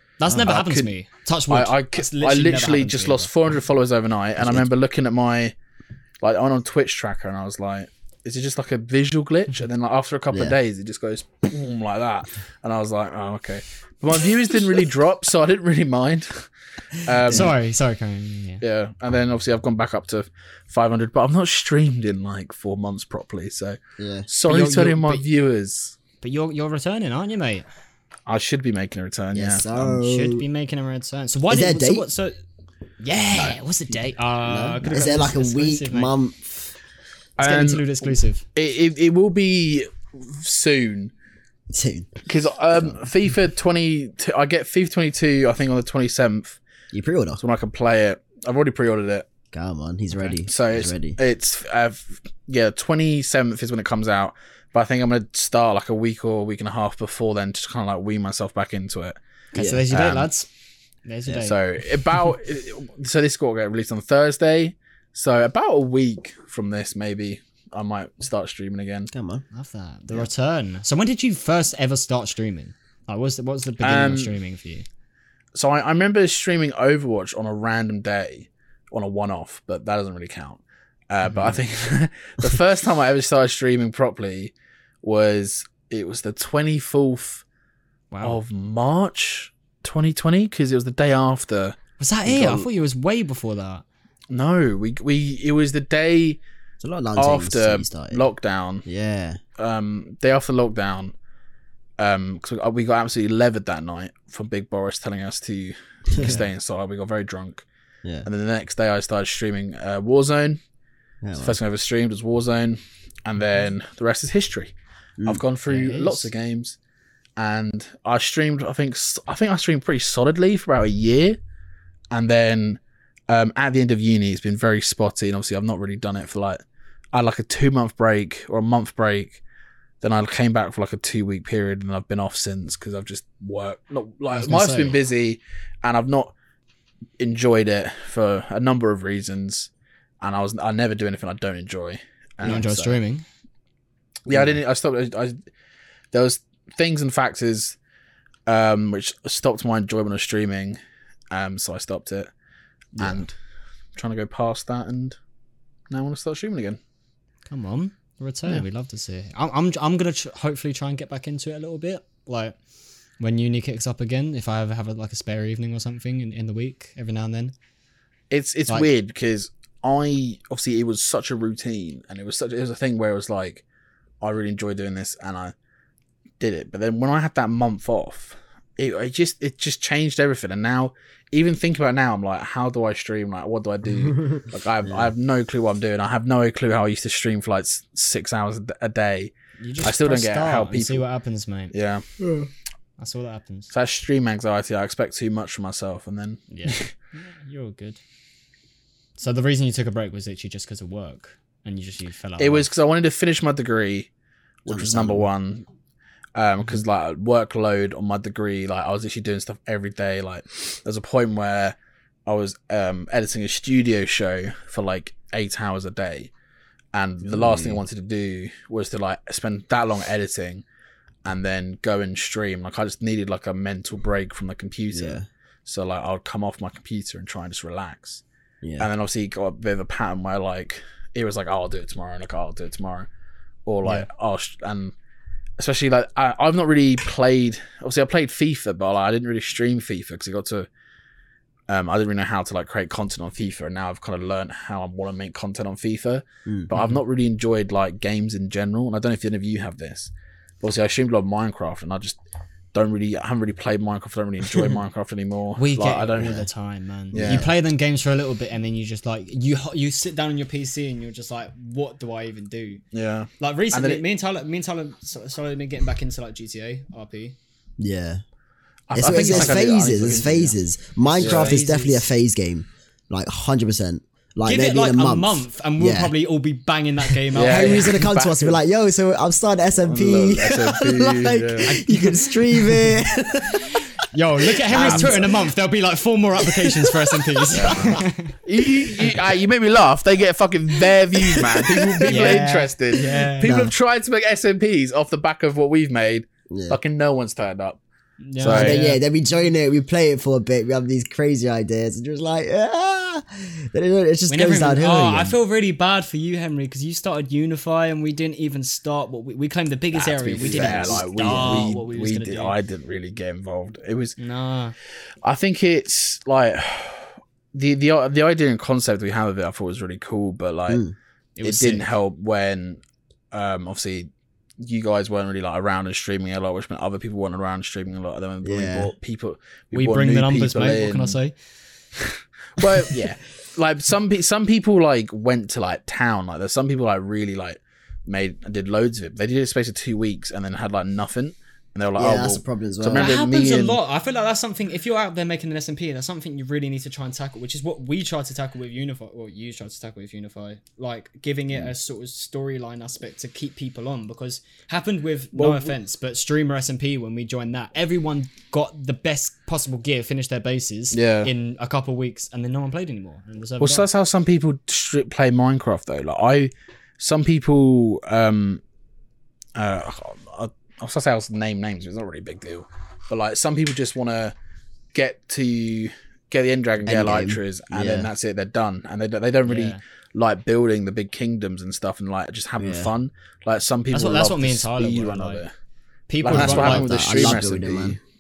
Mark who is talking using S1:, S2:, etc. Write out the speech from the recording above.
S1: That's never
S2: I
S1: happened
S2: could-
S1: to me. Touch wood.
S2: I, I,
S1: That's
S2: I literally
S1: happened to
S2: just lost
S1: ever.
S2: 400 followers overnight, and I remember looking at my, like, I'm on Twitch tracker, and I was like, is it just like a visual glitch? And then like after a couple of days, it just goes boom like that, and I was like, oh okay. But my viewers didn't really drop, so I didn't really mind. Um,
S1: Sorry, sorry, Karen. Yeah.
S2: Yeah, and then obviously I've gone back up to 500, but I've not streamed in like four months properly. So
S3: Yeah.
S2: sorry
S1: you're-
S2: to any
S1: you're-
S2: of my
S1: but-
S2: viewers.
S1: But you're you're returning, aren't you, mate?
S2: I should be making a return.
S3: Yes,
S2: yeah.
S3: so.
S1: Should be making a return. So why
S3: Is there
S1: did
S3: a
S1: so what? So yeah, what's the date? Uh, could've
S3: Is
S1: got
S3: there like a week,
S1: mate.
S3: month?
S1: Let's get
S2: Um,
S1: interlude exclusive.
S2: It, it, it will be soon
S3: Soon.
S2: because um, FIFA 20. I get FIFA 22. I think on the 27th
S3: You pre-order.
S2: is when I can play it. I've already pre-ordered it,
S3: Come on, he's ready.
S2: so
S3: he's
S2: it's
S3: ready.
S2: it's uh, yeah 27th is when it comes out. But I think I'm gonna start like a week or a week and a half before then to kind of like wean myself back into it.
S1: Okay, so there's your date,
S2: Um,
S1: lads. There's your date.
S2: So about so this will get released on Thursday. So about a week from this, maybe I might start streaming again.
S3: Come on.
S1: Love that. The return. So when did you first ever start streaming? Like, what was the, what's the beginning
S2: Um,
S1: of streaming for you?
S2: So I, I remember streaming Overwatch on a random day, on a one-off, but that doesn't really count. Uh, But I think the first time I ever started streaming properly was it was the twenty fourth
S1: Wow.
S2: of March, twenty twenty, because it was the day after
S1: was that it? I thought it was way before that.
S2: No, we we it was the day
S3: It's a lot of
S2: after
S3: since you started.
S2: lockdown,
S3: yeah.
S2: um, day after lockdown, um, because we got absolutely levered that night from Big Boris telling us to stay inside. We got very drunk,
S3: Yeah.
S2: and then the next day I started streaming uh, Warzone.
S3: Yeah,
S2: The first thing I ever streamed was Warzone, and then the rest is history. I've gone through lots of games, and I streamed. I think I think I streamed pretty solidly for about a year, and then um, at the end of uni, it's been very spotty. And obviously, I've not really done it for like I had like a two month break or a month break. Then I came back for like a two week period, and I've been off since because I've just worked. Not like
S1: gonna
S2: life's
S1: say.
S2: been busy, and I've not enjoyed it for a number of reasons. And I was I never do anything I don't enjoy.
S1: You
S2: And
S1: don't enjoy
S2: so-
S1: streaming?
S2: yeah, I didn't. I stopped. I, I there was things and factors um, which stopped my enjoyment of streaming, um, so I stopped it, and trying to go past that, and now I want to start streaming again.
S1: Come on, return.
S2: Yeah.
S1: We'd love to see. I'm I'm I'm gonna tr- hopefully try and get back into it a little bit, like when uni kicks up again. If I ever have a, like a spare evening or something in, in the week, every now and then.
S2: It's it's
S1: Like-
S2: weird because I obviously it was such a routine, and it was such it was a thing where it was like I really enjoy doing this, and I did it. But then when I had that month off, it, it just it just changed everything. And now, even think about now, I'm like, how do I stream? Like, what do I do? like, I have, I have no clue what I'm doing. I have no clue how I used to stream for like six hours a day.
S1: You just
S2: I still don't get how
S1: and see what happens, mate.
S2: Yeah,
S1: That's all that happens.
S2: so that's stream anxiety. I expect too much from myself, and then
S1: Yeah, Yeah, you're all good. So the reason you took a break was literally just because of work, and you just you fell out.
S2: it was because I wanted to finish my degree, which was number one. Um, because like workload on my degree, like I was actually doing stuff every day. Like there's a point where I was um editing a studio show for like eight hours a day, and the last thing I wanted to do was to like spend that long editing, and then go and stream. Like I just needed like a mental break from the computer.
S3: Yeah.
S2: So like I'd come off my computer and try and just relax.
S3: Yeah.
S2: And then obviously got a bit of a pattern where like it was like, oh, I'll do it tomorrow, and like oh, I'll do it tomorrow, or like oh, sh- and especially like I, I've not really played. Obviously, I played FIFA, but like, I didn't really stream FIFA because I got to. Um, I didn't really know how to like create content on FIFA, and now I've kind of learned how I want to make content on FIFA.
S3: Mm.
S2: But I've not really enjoyed like games in general, and I don't know if any of you have this. But obviously, I streamed a lot of Minecraft, and I just don't really, I haven't really played Minecraft. I don't really enjoy Minecraft anymore.
S1: We
S2: Like,
S1: get
S2: I don't.
S1: all the time, man.
S2: Yeah.
S1: You play them games for a little bit, and then you just like you you sit down on your PC, and you're just like, what do I even do?
S2: Yeah.
S1: Like recently,
S2: it-
S1: me and Tyler, me and Tyler so- started been getting back into like GTA RP.
S3: Yeah.
S2: I,
S3: It's,
S2: I think
S3: it's, it's
S2: like I need- I need to
S3: phases.
S2: look
S3: It's
S2: into it, yeah.
S3: phases. Minecraft is definitely a phase game. Like 100%. Like
S1: Give it
S3: maybe
S1: like
S3: in
S1: a
S3: a month.
S1: month, and we'll
S3: Yeah.
S1: probably all be banging that game out.
S2: Yeah,
S3: Henry's
S2: yeah.
S3: gonna come to us and be like, "Yo, so I'm starting SMP.
S2: SMP,
S3: like,
S2: yeah.
S3: you can stream it."
S1: Yo, look at Henry's
S2: Um,
S1: Twitter in a month. There'll be like four more applications for SMPs.
S2: You, you, you, uh, you make me laugh. They get fucking their views, man. People, people are interested.
S1: Yeah.
S2: People
S3: No.
S2: have tried to make SMPs off the back of what we've made.
S3: Yeah.
S2: Fucking no one's turned up.
S1: Yeah,
S2: So-
S3: then,
S1: yeah.
S3: yeah, then we join it, we play it for a bit, we have these crazy ideas, and just like, ah, then it, it just
S1: We
S3: goes
S1: never even,
S3: downhill.
S1: oh. I feel really bad for you, Henry, because you started Unify and we didn't even start what we, we claimed the biggest
S2: Nah,
S1: area.
S2: be
S1: We didn't
S2: like,
S1: start
S2: we, we,
S1: what we
S2: we
S1: gonna
S2: did,
S1: do.
S2: I didn't really get involved. It was.
S1: Nah,
S2: I think it's like the the the idea and concept we have of it. I thought was really cool, but like
S3: Mm.
S2: it,
S1: was
S2: didn't
S1: sick.
S2: help when um obviously you guys weren't really like around and streaming a lot, which meant other people weren't around streaming a lot. And then we
S3: Yeah.
S2: brought people.
S1: We
S2: brought
S1: bring
S2: new
S1: the numbers,
S2: people
S1: mate. What can I say?
S2: Well, yeah, like some some people like went to like town. Like there's some people like really like made did loads of it. They did a space of two weeks and then had like nothing. And they were like,
S3: yeah,
S2: oh,
S3: that's
S2: well,
S3: the problem as
S2: so
S3: well.
S2: remember-
S1: That
S2: me
S1: happens a lot. I feel like that's something. If you're out there making an SMP, that's something you really need to try and tackle, which is what we tried to tackle with Unify. Or you tried to tackle with Unify, like giving it a sort of storyline aspect to keep people on. Because happened with no
S2: Well,
S1: offense, but streamer SMP when we joined that, everyone got the best possible gear, finished their bases
S2: Yeah.
S1: in a couple of weeks, and then no one played anymore. And the
S2: Well, so that's how some people stri- play Minecraft though. Like I, some people, um, uh, I, was gonna say I was name names. It's not really a big deal, but like some people just want to get to get the end dragon, get elytras, and
S3: Yeah.
S2: then that's it. They're done, and they don't, they don't really
S1: Yeah.
S2: like building the big kingdoms and stuff, and like just having
S3: Yeah.
S2: fun. Like some people,
S1: That's what- that's what me and Tyler were like.
S2: it.
S1: people
S2: Like, that's what
S1: like
S2: happened with the
S3: that. I